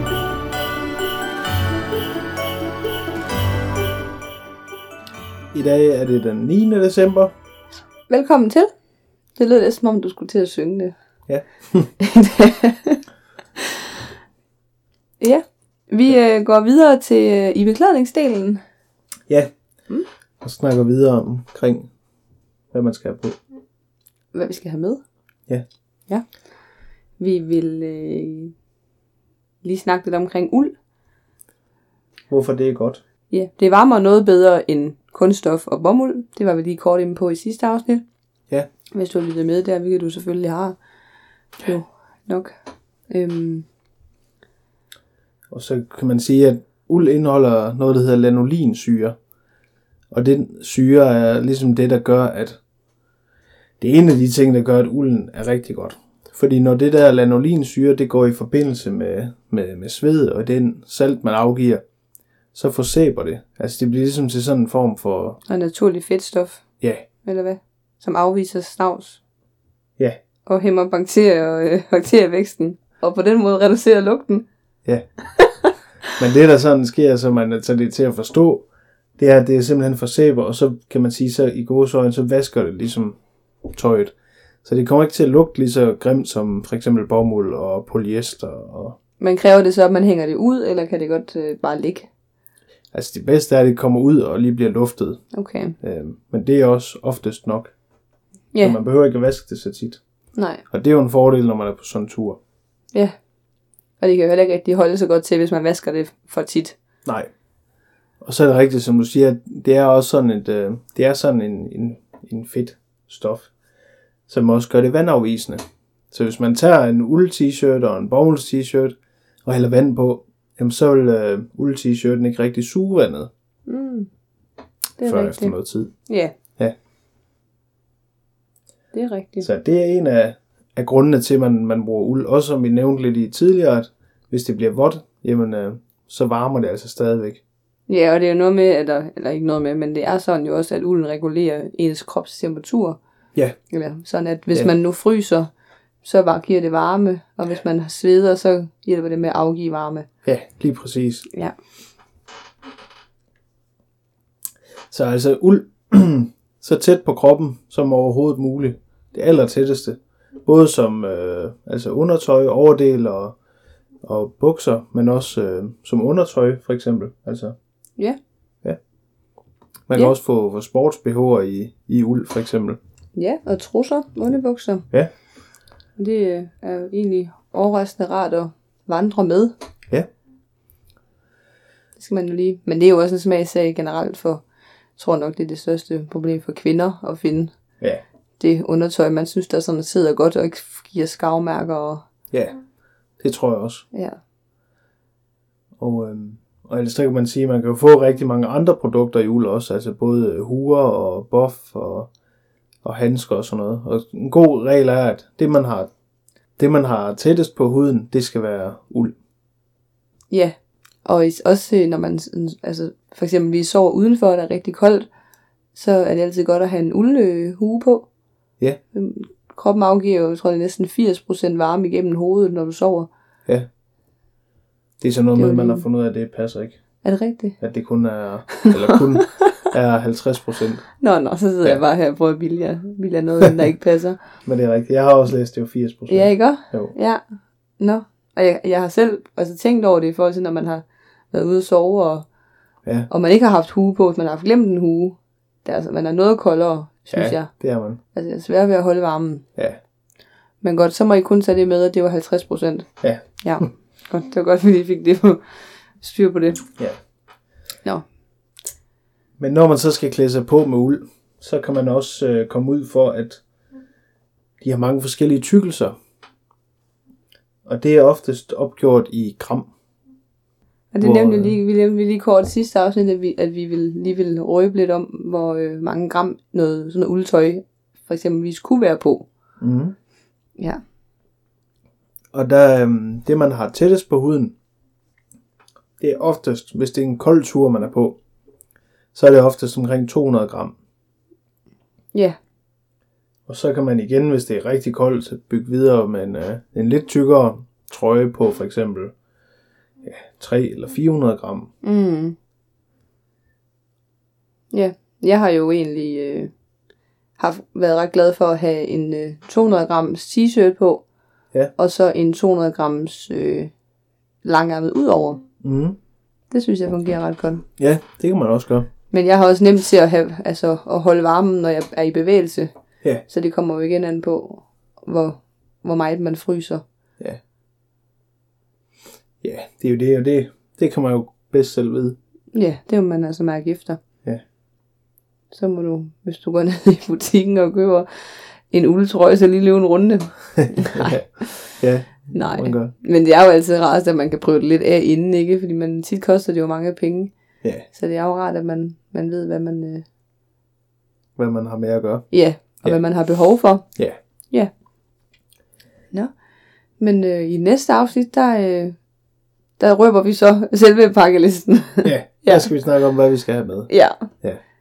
I dag er det den 9. december. Velkommen til. Det lød lidt som om, du skulle til at synge det. Ja. ja. Vi øh, går videre til øh, i beklædningsdelen. Ja. Mm. Og snakker videre omkring, hvad man skal have på. Hvad vi skal have med. Ja. Ja. Vi vil øh, lige snakke lidt omkring uld. Hvorfor det er godt. Ja, det varmer noget bedre end kunststof og bomuld. Det var vi lige kort inde på i sidste afsnit. Ja. Hvis du har lyttet med der, hvilket du selvfølgelig har. Jo, nok. Øhm, Og så kan man sige, at uld indeholder noget, der hedder lanolinsyre. Og den syre er ligesom det, der gør, at det er en af de ting, der gør, at ulden er rigtig godt. Fordi når det der lanolinsyre, det går i forbindelse med, med, med sved og den salt, man afgiver, så forsæber det. Altså det bliver ligesom til sådan en form for, og naturlig fedtstof, ja, eller hvad? Som afviser snavs. Ja. Og hæmmer bakterier og øh, bakterievæksten. Og på den måde reducerer lugten. Men det, der sådan sker, så man er det til at forstå, det er, at det er simpelthen for sæber, og så kan man sige, så i gode øjne, så vasker det ligesom tøjet. Så det kommer ikke til at lugte lige så grimt som for eksempel bomuld og polyester. Og... Man kræver det så, at man hænger det ud, eller kan det godt øh, bare ligge? Altså det bedste er, at det kommer ud og lige bliver luftet. Okay. Øhm, men det er også oftest nok. Ja, Så man behøver ikke at vaske det så tit. nej. Og det er jo en fordel, når man er på sådan en tur. Ja. Og det kan jo heller ikke rigtig holde så godt til, hvis man vasker det for tit. Nej. Og så er det rigtigt, som du siger, at det er også sådan, et, øh, det er sådan en, en, en fedt stof, som også gør det vandafvisende. Så hvis man tager en uld-t-shirt og en bomulds-t-shirt og hælder vand på, jamen så vil øh, uld-t-shirten ikke rigtig suge vandet Mm. Det er før efter rigtigt. noget tid. Ja. Ja. Det er rigtigt. Så det er en af, af grundene til, at man, man bruger uld. Også som vi nævnte lidt i tidligere, at hvis det bliver vådt, jamen øh, så varmer det altså stadigvæk. Ja, og det er jo noget med, eller, eller ikke noget med, men det er sådan jo også, at ulden regulerer ens krops temperatur. Ja. Eller sådan, at hvis Ja. man nu fryser, så bare giver det varme, og hvis man sveder, så hjælper det med at afgive varme. Ja, lige præcis. Ja. Så altså uld så tæt på kroppen som overhovedet muligt. Det aller tætteste. Både som øh, altså undertøj, overdel og, og bukser, men også øh, som undertøj for eksempel. Altså, Ja. ja. Man kan Ja. også få, få sports-BH'er i, i uld for eksempel. Ja, og trusser, underbukser. Ja. Og Det øh, er jo egentlig overraskende rart at vandre med. Ja. Det skal man jo lige. Men det er jo også en smagssag generelt for, jeg tror nok, det er det største problem for kvinder at finde Ja. det undertøj, man synes, der sådan sidder godt og ikke giver skavmærker. Og, Ja, det tror jeg også. ja. Og, øhm, og ellers så kan man sige, at man kan jo få rigtig mange andre produkter i uld også, altså både øh, huer og buff og, og handsker og sådan noget. Og en god regel er, at det man har, det, man har tættest på huden, det skal være uld. ja. Og is- også øh, når man, sådan- altså for eksempel vi sover udenfor, og der er rigtig koldt, så er det altid godt at have en uldhue på. Ja. Øhm, Kroppen afgiver jo, jeg tror det er næsten 80% varme igennem hovedet, når du sover. Det er sådan noget Det er med, jo man lige- har fundet ud af, at det passer ikke. Er det rigtigt? At det kun er, eller kun er 50 procent. Nå, nå, så sidder Ja. ja. jeg bare her og prøver at bilde jer, bilde jer noget, ind, der ikke passer. Men det er rigtigt. Jeg har også læst, det er jo 80 procent. Ja, ikke også? Jo. Ja. Nå. Og jeg, jeg har selv altså, tænkt over det i forhold til, når man har været ude og sove, og, Ja. og man ikke har haft hue på, hvis man har haft glemt en hue. Det er, altså, man er noget koldere, synes ja, jeg. det er man. Altså, jeg er svær ved at holde varmen. Ja. Men godt, så må I kun tage det med, at det var 50 procent. Ja. Ja. Hm. Godt, det var godt, at vi fik det på styr på det. Ja. Nå. Men når man så skal klæde sig på med uld, så kan man også øh, komme ud for, at de har mange forskellige tykkelser. Og det er oftest opgjort i gram. Og det Hvor, nævnte vi øh, lige, vi nævnte lige kort i sidste afsnit, at vi, at vi vil, lige ville røbe lidt om, hvor øh, mange gram noget sådan noget uldtøj for eksempelvis kunne være på. Mm. Ja. Og der, øh, det, man har tættest på huden, det er oftest, hvis det er en kold tur, man er på, så er det oftest omkring 200 gram. Ja. Og så kan man igen, hvis det er rigtig koldt, så bygge videre med en, øh, en lidt tykkere trøje på for eksempel ja, 3 eller 400 gram. Mm. Ja, jeg har jo egentlig øh, haft, været ret glad for at have en øh, 200 grams t-shirt på, Ja. og så en 200 grams øh, langærmet udover. Mm. Det synes jeg fungerer ret godt. Ja, det kan man også gøre. Men jeg har også nemt til at, have, altså, at holde varmen, når jeg er i bevægelse. Ja. Så det kommer jo igen an på, hvor, hvor meget man fryser. Ja, det er jo det, og det, det kan man jo bedst selv vide. Ja, det må man altså mærke efter. Ja. Så må du, hvis du går ned i butikken og køber en uldtrøje, så lige løbe en runde. Nej. ja, Nej. man gør. Men det er jo altid rart, at man kan prøve det lidt af inden, ikke? Fordi man, tit koster det jo mange penge. Ja, Så det er jo rart, at man, man ved, hvad man, øh, hvad man har med at gøre. ja, og Ja. hvad man har behov for. Ja. Ja. Nå. Men øh, i næste afsnit, der, øh, der røber vi så selve pakkelisten. Ja, der skal vi snakke om, hvad vi skal have med. ja. Ja.